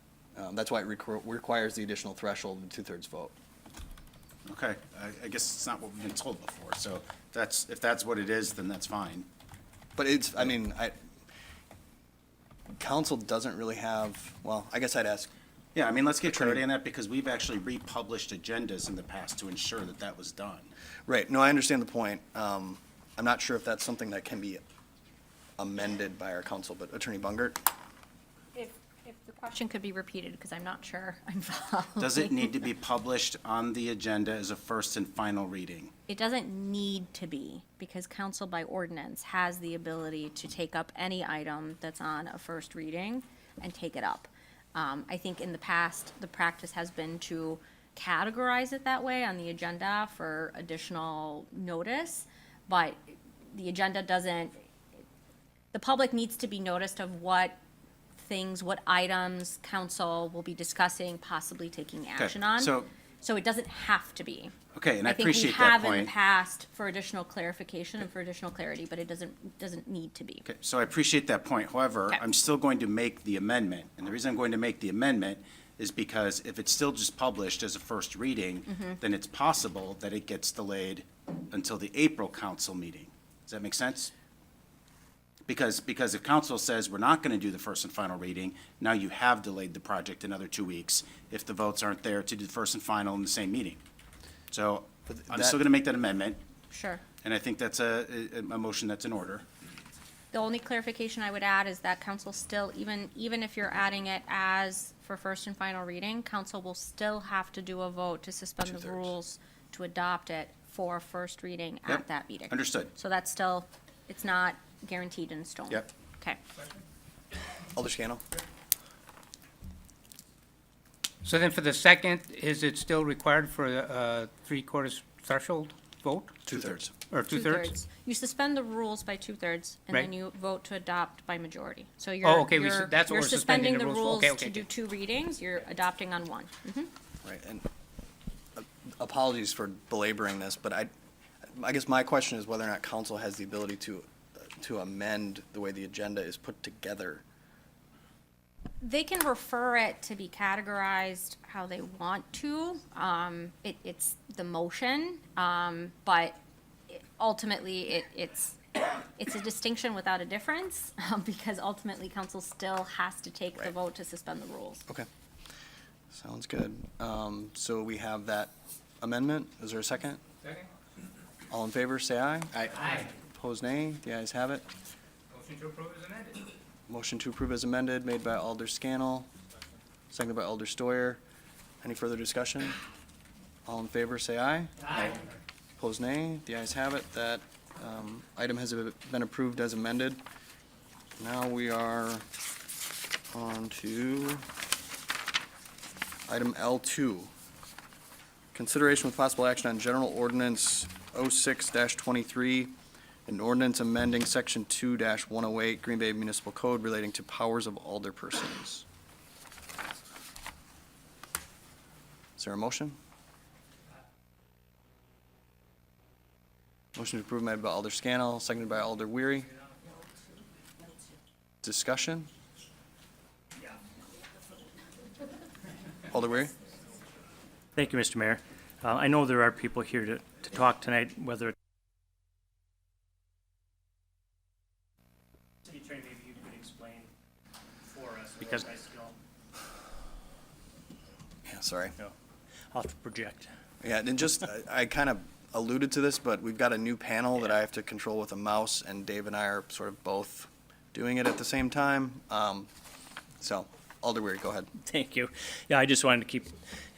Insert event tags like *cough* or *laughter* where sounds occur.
Um, That's why it requ- requires the additional threshold and two-thirds vote. Okay, I, I guess it's not what we've been told before, so that's, if that's what it is, then that's fine. But it's, I mean, I, council doesn't really have, well, I guess I'd ask, Yeah, I mean, let's get Attorney- clarity on that, because we've actually republished agendas in the past to ensure that that was done. right, no, I understand the point. Um, I'm not sure if that's something that can be amended by our council, but Attorney Bungert? If, if the question could be repeated, because I'm not sure I'm *laughs* following. Does it need to be published on the agenda as a first and final reading? It doesn't need to be, because council by ordinance has the ability to take up any item that's on a first reading and take it up. Um, I think in the past, the practice has been to categorize it that way on the agenda for additional notice, but the agenda doesn't, the public needs to be noticed of what things, what items council will be discussing, possibly taking action on. so- So it doesn't have to be. Okay, and I think we appreciate that have in the point. Past for additional clarification and for additional clarity, but it doesn't, doesn't need to be. Okay, so I appreciate that point. However, Okay. I'm still going to make the amendment. And the reason I'm going to make the amendment is because if it's still just published as a first reading, then it's possible that it gets delayed until the April council meeting. Does that make sense? Because, because if council says we're not going to do the first and final reading, now you have delayed the project another two weeks if the votes aren't there to do the first and final in the same meeting. So I'm that- still going to make that amendment, Sure. and I think that's a, a, a motion that's in order. The only clarification I would add is that council still, even, even if you're adding it as for first and final reading, council will still have to do a vote to suspend the Two-thirds. rules to adopt it for first reading Yep, at that meeting. understood. So that's still, it's not guaranteed in stone. Yep. Okay. Alder Scannell? So then for the second, is it still required for a three-quarters threshold vote Two-thirds. or two-thirds? You suspend the rules by two-thirds, and then Right. you vote to adopt by majority. So you're, Oh, okay, we su- you're, that's what you're we're suspending suspending the the rules for. rules to Okay, okay, do okay. two readings, you're adopting on one. Right, and uh, apologies for belaboring this, but I, I guess my question is whether or not council has the ability to, to amend the way the agenda is put together. They can refer it to be categorized how they want to. Um, it, it's the motion, um, but it- ultimately, it, it's, it's a distinction without a difference, *laughs* because ultimately, council still has to take the Right. vote to suspend the rules. Okay. Sounds good. Um, so we have that amendment. Is there a second? Second. All in favor, say aye. Aye. Aye. Opposed, nay. The ayes have it. Motion to approve is amended. Motion to approve as amended, made by Alder Scannell, seconded by Alder Steyer. Any further discussion? All in favor, say aye. Aye. Opposed, nay. The ayes have it. That um, item has been approved as amended. Now we are on to item L2. Consideration with possible action on General Ordinance 06-23, an ordinance amending Section 2-108 Green Bay Municipal Code relating to powers of alderpersons. Is there a motion? Motion to approve made by Alder Scannell, seconded by Alder Weary. Discussion? Alder Weary? Thank you, Mr. Mayor. Uh, I know there are people here to, to talk tonight, whether. City Attorney, maybe you could explain for us. Because- I still- Yeah, sorry. I'll have to project. *laughs* Yeah, and just, I- I kind of alluded to this, but we've got a new panel that I have to control with a mouse, and Dave and I are sort of both doing it at the same time. Um, So, Alder Weary, go ahead. Thank you. Yeah, I just wanted to keep,